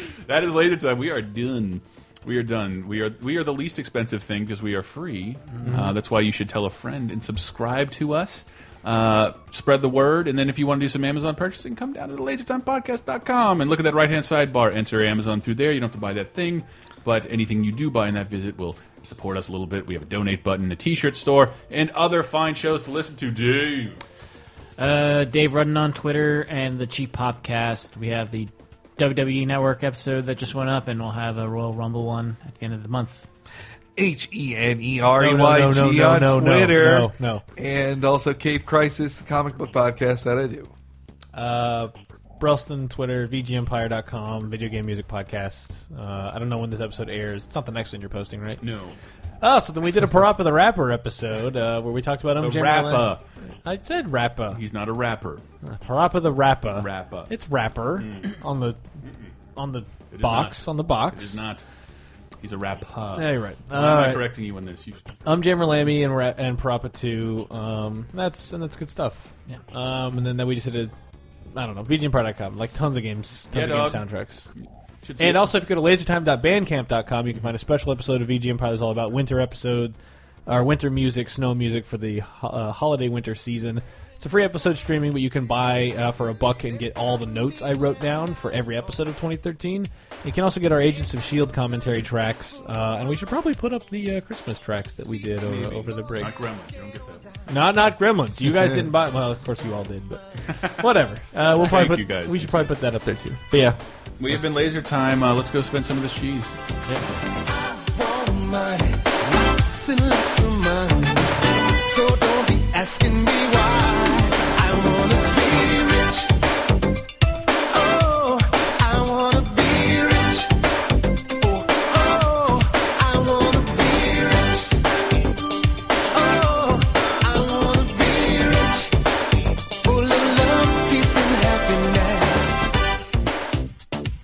that is later time. We are done. We are done. We are we are the least expensive thing because we are free. Mm-hmm. Mhm. Uh, that's why you should tell a friend and subscribe to us. Uh, spread the word, and then if you want to do some Amazon purchasing, come down to the lasertimepodcast.com and look at that right hand sidebar. Enter Amazon through there. You don't have to buy that thing, but anything you do buy in that visit will support us a little bit. We have a donate button, a t shirt store, and other fine shows to listen to. Dave. Uh, Dave Rudden on Twitter and the Cheap Popcast. We have the WWE Network episode that just went up, and we'll have a Royal Rumble one at the end of the month. H E N E R R E E Y Y G G on on Twitter. Twitter. no. And also Cave Crisis, the comic book podcast that I do. Uh, Brelston, Twitter, VGEmpire.com, Video Game Music Podcast. Uh, I don't know when this episode airs. It's not the next one you're posting, right? No. Oh, so then we did a Parappa the Rapper episode uh, where we talked about The him. Rappa. I said Rappa. He's not a rapper. Parappa the Rappa. Rappa. Mm. It's rapper on the on the It is box not. on the box. It is not. He's a rapper. Yeah, you're right. Why am All I right. correcting you on this? You- I'm Jammer Lammy and Ra- and Propa Two. Um, that's and that's good stuff. Yeah. Um, and then, then we just did, a, I don't know, VGMPro.com, like tons of games, tons Yeah, dog. of game soundtracks. Should see it. And also, if you go to lasertime.bandcamp.com, you can find a special episode of E VG Empire that's all about winter episodes, or winter music, snow music for the ho- uh, holiday winter season. It's a free episode streaming, but you can buy uh, for a buck and get all the notes I wrote down for every episode of 2013. You can also get our Agents of S.H.I.E.L.D. E commentary tracks, uh, and we should probably put up the uh, Christmas tracks that we did over, Maybe. over the break. Not Gremlins. You don't get that. Not not Gremlins. You guys didn't buy. Well, of course you all did, but whatever. Uh, we'll probably Thank put, you guys. We should probably put that up there too. But yeah, We have been laser time. Uh, let's go spend some of this cheese. money, lots and lots of money. So don't be asking me why. I wanna be rich. Oh, I wanna be rich. Oh, oh, I wanna be rich. Oh, I wanna be rich. Full of love, peace, and